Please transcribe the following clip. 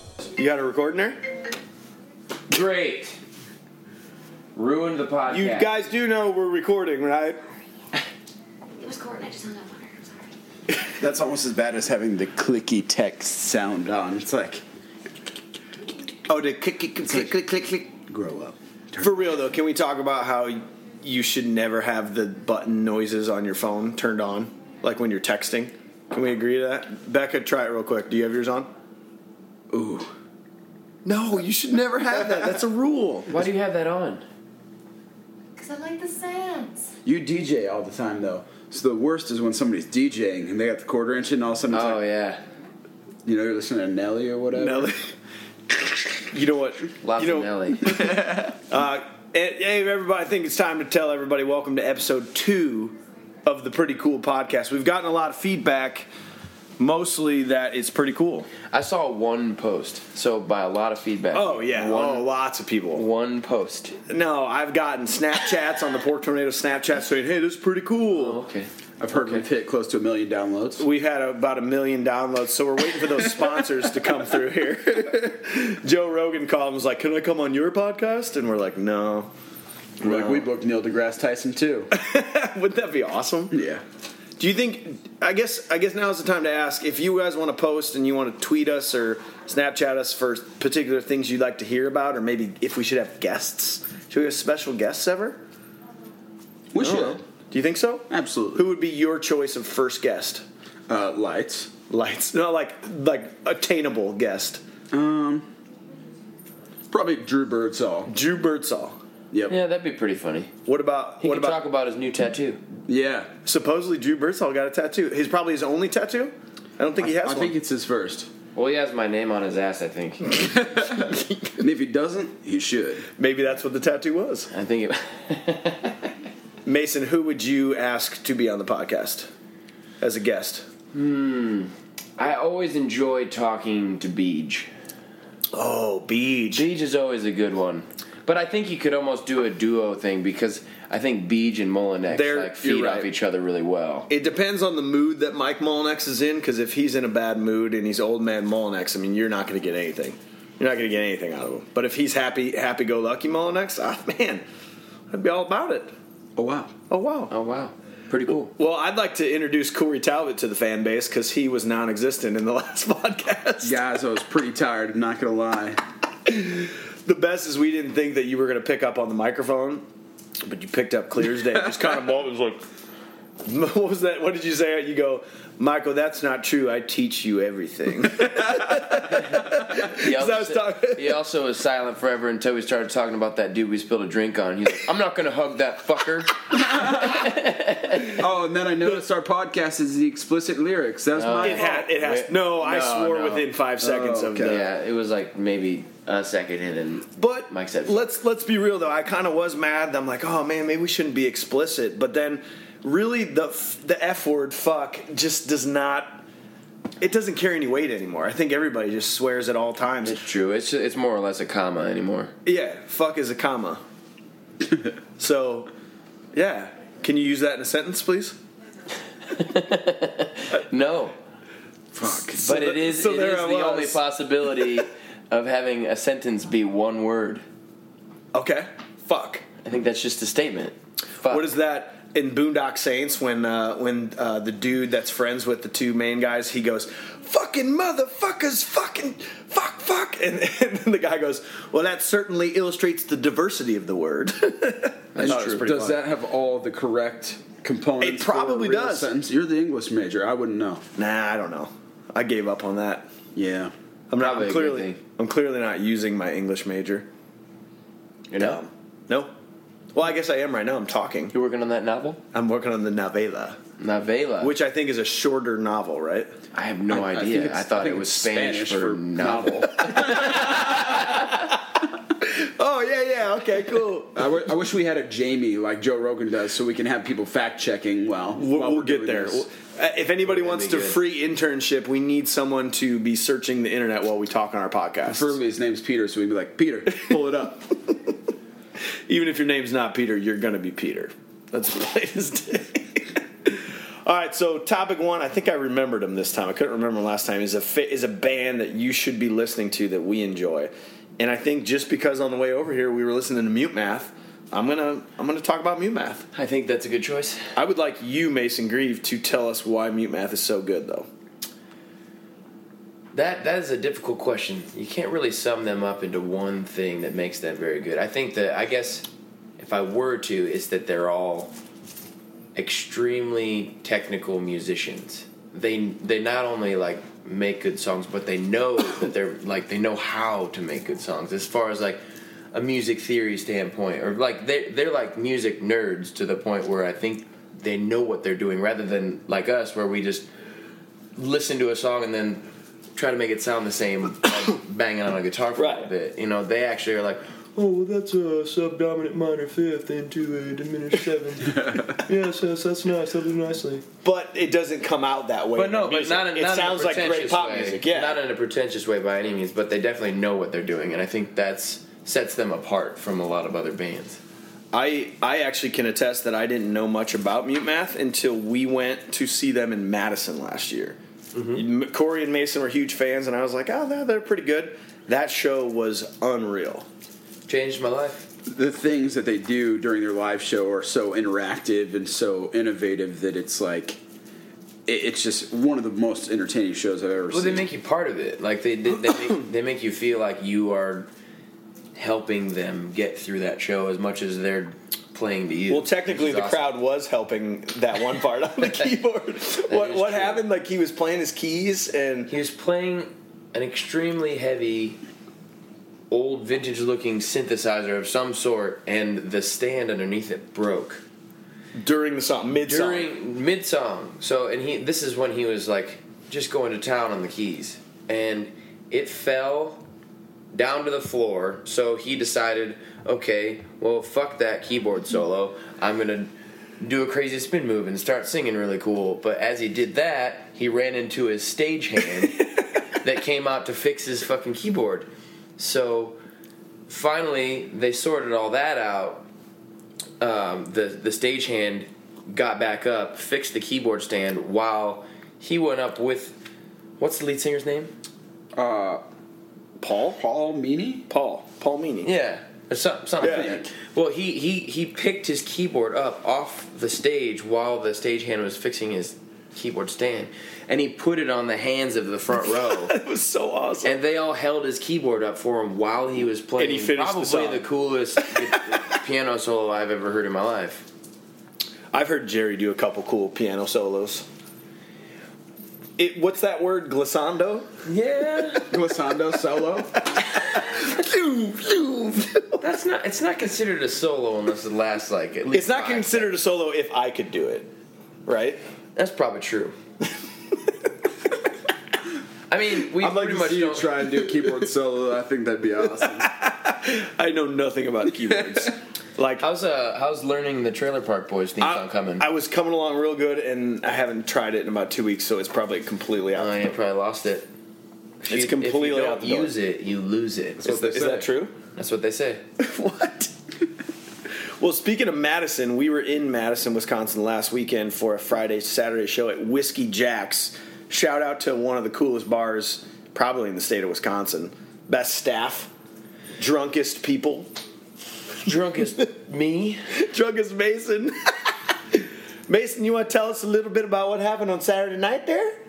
You got a recording there? Great. Ruined the podcast. You guys do know we're recording, right? It was Court, and I just hung up on her. I'm sorry. That's almost as bad as having the clicky text sound on. It's like, oh, the click, click, click, click, click, click, click. Grow up. For real though, can we talk about how you should never have the button noises on your phone turned on, like when you're texting? Can we agree to that? Becca, try it real quick. Do you have yours on? Ooh. No, you should never have that. That's a rule. Why do you have that on? Because I like the sounds. You DJ all the time though. So the worst is when somebody's DJing and they got the quarter inch and all of a sudden it's Oh like, yeah. you know, you're listening to Nelly or whatever. Nelly. You know what? Lots you know, of Nelly. Hey, hey, everybody, I think it's time to tell everybody welcome to episode two of the Pretty Cool Podcast. We've gotten a lot of feedback, mostly that it's pretty cool. I saw one post, so by a lot of feedback. Oh, yeah. One, oh, lots of people. one post. No, I've gotten Snapchats on the Pork Tornado Snapchat saying, hey, this is pretty cool. Okay. I've heard we've hit close to a million downloads. We've had about a million downloads, so we're waiting for those sponsors to come through here. Joe Rogan called and was like, can I come on your podcast? And we're like, no. We're like we booked Neil deGrasse Tyson too. Wouldn't that be awesome? yeah. Do you think? I guess. I guess now is the time to ask if you guys want to post and you want to tweet us or Snapchat us for particular things you'd like to hear about, or maybe if we should have guests. Should we have special guests ever? Oh. We should. Do you think so? Absolutely. Who would be your choice of first guest? Uh, lights. Lights. No, like like attainable guest. Probably Drew Birdsall. Drew Birdsall. Yep. Yeah, that'd be pretty funny. What about He what could about? talk about his new tattoo. Yeah. supposedly Drew Birdsall got a tattoo. He's probably his only tattoo. I don't think he has I one. think it's his first. Well, he has my name on his ass. I think. And if he doesn't, he should. Maybe that's what the tattoo was. I think. It, Mason, who would you ask to be on the podcast as a guest? I always enjoy talking to Beej. Oh, Beach. Beej is always a good one. But I think you could almost do a duo thing because I think Beej and Mullinex They're- like you're feed right. off each other really well. It depends on the mood that Mike Mullinex is in, because if he's in a bad mood and he's old man Mullinex, I mean, you're not going to get anything. You're not going to get anything out of him. But if he's happy, happy go lucky Mullinex, ah, man, I'd be all about it. Oh wow. Oh, wow. Oh wow, pretty cool. Well, I'd like to introduce Corey Talbot to the fan base because he was non existent in the last podcast. Guys, I was pretty tired, I'm not gonna lie. The best is we didn't think that you were going to pick up on the microphone, but you picked up clear as day. Just kind of was like, what was that? What did you say? You go, Michael, that's not true. I teach you everything. He also, I was talking- he also was silent forever until we started talking about that dude we spilled a drink on. He's like, "I'm not gonna hug that fucker." Oh, and then I noticed our podcast is the explicit lyrics. That's my Oh. It, ha- it has Wait, no. I no, swore no. Oh, within five seconds of okay. that. yeah, it was like maybe a second and then. But Mike said- let's let's be real though. I kind of was mad. I'm like, oh man, maybe we shouldn't be explicit. But then, really, the f- the f word fuck just does not. It doesn't carry any weight anymore. I think everybody just swears at all times. It's true. It's it's more or less a comma anymore. yeah, fuck is a comma. so, yeah. Can you use that in a sentence, please? No, fuck. but it is so it there is I the only was. possibility of having a sentence be one word. Okay. Fuck. I think that's just a statement. Fuck. What is that in Boondock Saints when uh, when uh, the dude that's friends with the two main guys he goes fucking motherfuckers fucking fuck fuck and, and then the guy goes well that certainly illustrates the diversity of the word. That's thought it was true. pretty Does funny. that have all the correct components? It probably for a real does. Sentence? You're the English major. I wouldn't know. nah, I don't know. I gave up on that. Yeah. I'm not I'm Probably a good clearly thing. I'm clearly not using my English major. You know, No. Well, I guess I am right now. I'm talking. you working on that novel, I'm working on the novella, novela, which I think is a shorter novel, right? I have no I think idea. it's- I, thought I think it was it's Spanish, Spanish for, for novel. Oh yeah, yeah. Okay, cool. I, w- I wish we had a Jamie like Joe Rogan does, so we can have people fact checking. Well, We'll, we'll get there. We'll- Uh, if anybody Would've wants been to good. free internship, we need someone to be searching the internet while we talk on our podcast. For me, his name's Peter, so we'd be like, Peter, pull it up. Even if your name's not Peter, you're gonna be Peter. That's the latest. All right, so topic one. I think I remembered him this time. I couldn't remember him last time. Is a fa- is a band that you should be listening to that we enjoy, and I think just because on the way over here we were listening to Mute Math, I'm gonna I'm gonna talk about Mute Math. I think that's a good choice. I would like you, Mason Grieve, to tell us why Mute Math is so good, though. That that is a difficult question. You can't really sum them up into one thing that makes them very good. I think that I guess if I were to, is that they're all extremely technical musicians. They they not only like make good songs, but they know that they're like they know how to make good songs. As far as like a music theory standpoint, or like they they're like music nerds to the point where I think they know what they're doing, rather than like us where we just listen to a song and then try to make it sound the same, like banging on a guitar for a Right. little bit. You know, they actually are like, oh, well, that's a subdominant minor fifth into a diminished seventh. yes, yes, that's nice. That was nicely. But it doesn't come out that way. But in no, their but music. not in, it not sounds in a like great pretentious pop way. music. Yeah, Not in a pretentious way by any means, but they definitely know what they're doing, and I think that's sets them apart from a lot of other bands. I I actually can attest that I didn't know much about Mute Math until we went to see them in Madison last year. Mm-hmm. M- Corey and Mason were huge fans, and I was like, oh, they're, they're pretty good. That show was unreal. Changed my life. The things that they do during their live show are so interactive and so innovative that it's like, it- it's just one of the most entertaining shows I've ever Well, they seen. make you part of it. Like they they, they, make, they make you feel like you are helping them get through that show as much as they're playing to you. Well, technically, which the is awesome. crowd was helping that one part on the keyboard. what is what true. happened? Like he was playing his keys, and He was playing an extremely heavy, old vintage looking synthesizer of some sort, and the stand underneath it broke. during the song, mid song, during mid song. So and he this is when he was like just going to town on the keys, and it fell down to the floor. So he decided, okay, well, fuck that keyboard solo. I'm gonna do a crazy spin move and start singing really cool. But as he did that, he ran into his stage hand that came out to fix his fucking keyboard. So finally, they sorted all that out um, the the stagehand got back up, fixed the keyboard stand while he went up with what's the lead singer's name? Paul? Paul Meany? Paul Paul Meany. Yeah, or some, something. Yeah. Well, he, he he picked his keyboard up off the stage while the stagehand was fixing his keyboard stand, and he put it on the hands of the front row. It was so awesome. And they all held his keyboard up for him while he was playing. And he finished the probably song. coolest piano solo I've ever heard in my life. I've heard Jerry do a couple cool piano solos. It, what's that word? Glissando? Yeah, Glissando solo? that's not. It's not considered a solo unless it lasts like at least. It's not five considered a solo if I could do it, right? That's probably true. I mean, we I'd like pretty to much see you don't. try and do a keyboard solo. I think that'd be awesome. I know nothing about keyboards. like How's uh how's learning the Trailer Park Boys theme I, song coming? I was coming along real good, and I haven't tried it in about two weeks, so it's probably completely out. oh, you probably lost it. If It's you- completely if you don't out the door. Use it, you lose it. is, that- is that true? That's what they say. what? well, speaking of Madison, we were in Madison, Wisconsin last weekend for a Friday Saturday show at Whiskey Jack's. Shout out to one of the coolest bars probably in the state of Wisconsin. Best staff, drunkest people, Drunk as me. drunkest Mason. Mason, you want to tell us a little bit about what happened on Saturday night there?